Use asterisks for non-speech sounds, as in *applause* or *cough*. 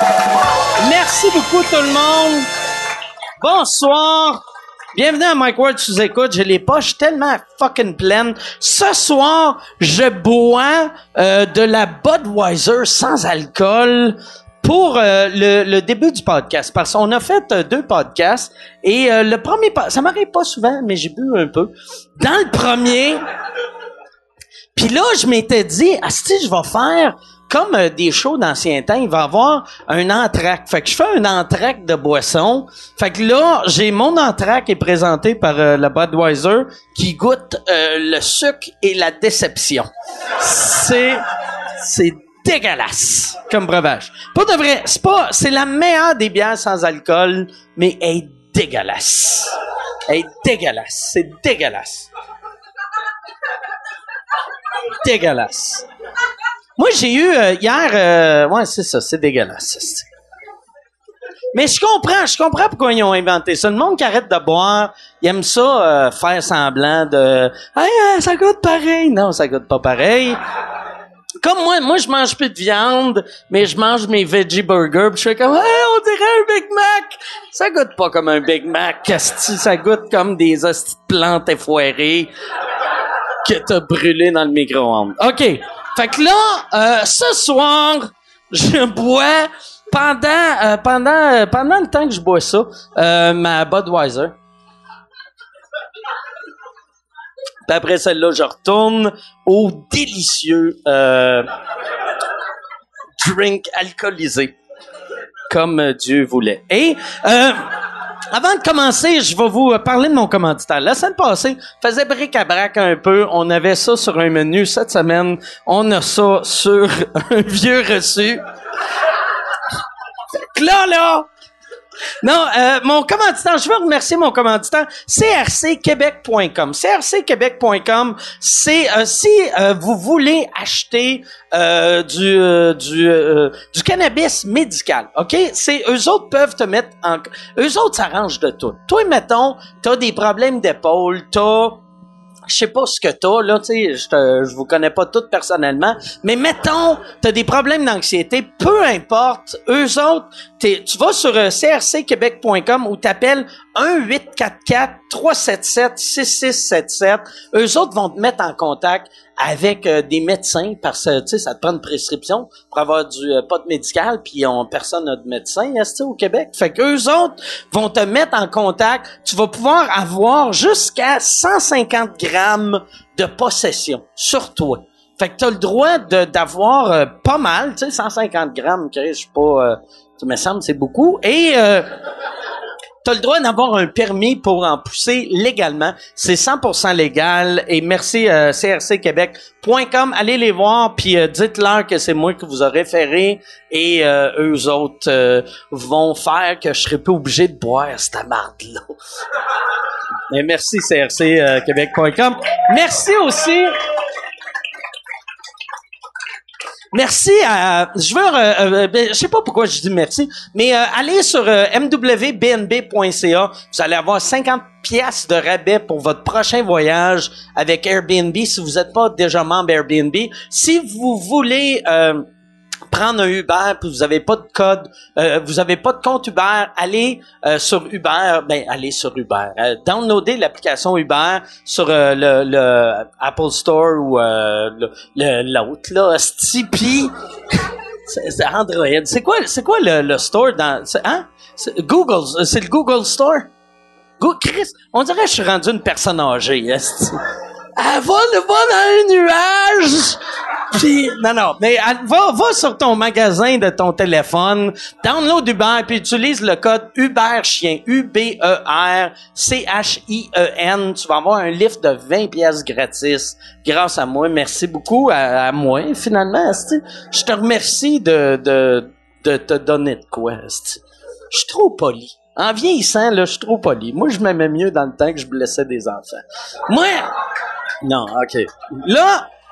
Merci beaucoup tout le monde. Bonsoir. Bienvenue à Mike Ward sous écoute. J'ai les poches tellement fucking pleines. Ce soir, je bois euh, de la Budweiser sans alcool pour euh, le, le début du podcast. Parce qu'on a fait euh, deux podcasts et euh, le premier, po- ça m'arrive pas souvent, mais j'ai bu un peu. Dans le premier, puis là, je m'étais dit, Ah, si je vais faire comme euh, des shows d'ancien temps, il va y avoir un entraque. Fait que je fais un entraque de boisson. Fait que là, j'ai mon entraque est présenté par euh, le Budweiser qui goûte euh, le sucre et la déception. C'est c'est dégueulasse comme breuvage. Pas de vrai, c'est pas c'est la meilleure des bières sans alcool, mais elle est dégueulasse. Elle est dégueulasse, c'est dégueulasse dégueulasse. Moi, j'ai eu euh, hier. euh, ouais, c'est ça, c'est dégueulasse. c'est- Mais je comprends, je comprends pourquoi ils ont inventé ça. Le monde qui arrête de boire, il aime ça euh, faire semblant de. Hey, euh, ça goûte pareil. Non, ça goûte pas pareil. Comme moi, moi je mange plus de viande, mais je mange mes veggie burgers. Puis je fais comme, Hey, on dirait un Big Mac. Ça goûte pas comme un Big Mac, asti, ça goûte comme des hosties de plantes effoirées que t'as brûlé dans le micro-ondes. OK. Fait que là, euh, ce soir, *laughs* je bois pendant euh, pendant euh, pendant le temps que je bois ça, euh, ma Budweiser. Puis après celle-là, je retourne au délicieux euh, drink alcoolisé, comme euh, Dieu voulait. Et euh, avant de commencer, je vais vous euh, parler de mon commanditaire. La semaine passée, je faisais bric-à-brac un peu. On avait ça sur un menu. Cette semaine, on a ça sur *laughs* un vieux reçu. Fait que là, là, non, euh, mon commanditaire, je veux remercier mon commanditaire, crcquebec.com. crcquebec.com, c'est euh, si euh, vous voulez acheter euh, du euh, du euh, du cannabis médical, OK? C'est eux autres peuvent te mettre en eux autres s'arrangent de tout. Toi mettons, t'as des problèmes d'épaule, t'as je sais pas ce que t'as, là, tu sais, je te- je vous connais pas toutes personnellement, mais mettons, t'as des problèmes d'anxiété, peu importe, eux autres, t'es- tu vas sur euh, crcquebec.com ou t'appelles 1-844-377-6677. Eux autres vont te mettre en contact avec euh, des médecins parce que, tu sais, ça te prend une prescription pour avoir du euh, pot médical, puis on, personne n'a de médecin, est au Québec? Fait qu'eux autres vont te mettre en contact. Tu vas pouvoir avoir jusqu'à 150 grammes de possession sur toi. Fait que t'as le droit de- d'avoir euh, pas mal, tu sais, 150 grammes, Chris, je sais pas, euh, ça me semble, c'est beaucoup. Et... euh, T'as le droit d'avoir un permis pour en pousser légalement. C'est 100% légal. Et merci euh, crcquebec.com. Allez les voir, puis euh, dites-leur que c'est moi qui vous ai référé. Et euh, eux autres euh, vont faire que je serai pas obligé de boire cette marde-là. *laughs* Mais merci euh, crcquebec.com. Merci aussi... Merci à. Je veux. euh, euh, ben, je sais pas pourquoi je dis merci, mais euh, allez sur euh, mwbnb.ca. Vous allez avoir 50 pièces de rabais pour votre prochain voyage avec Airbnb si vous n'êtes pas déjà membre Airbnb. Si vous voulez. euh, prendre un Uber puis vous avez pas de code, euh, vous avez pas de compte Uber, allez euh, sur Uber, ben allez sur Uber, euh, downloadez l'application Uber sur euh, le, le Apple Store ou euh, le- le- l'autre là, Stipi. *laughs* C'est c'est Android. C'est quoi, c'est quoi le, le store dans, c'est- hein? C'est Google, c'est le Google Store? Go, Chris, on dirait que je suis rendu une personne âgée. esti. Elle va, va dans un nuage! Puis, non, non, mais elle- va, va sur ton magasin de ton téléphone, download Uber, puis utilise le code UberChien, E U-B-E-R-C-H-I-E-N. E Tu vas avoir un lift de 20 pièces gratis grâce à moi. Merci beaucoup à, à moi, finalement. esti. Je te remercie de, de, de te donner de quoi. esti. Je suis trop poli. En vieillissant, là, je suis trop poli. Moi, je m'aimais mieux dans le temps que je blessais des enfants. Moi... Non, OK. Là,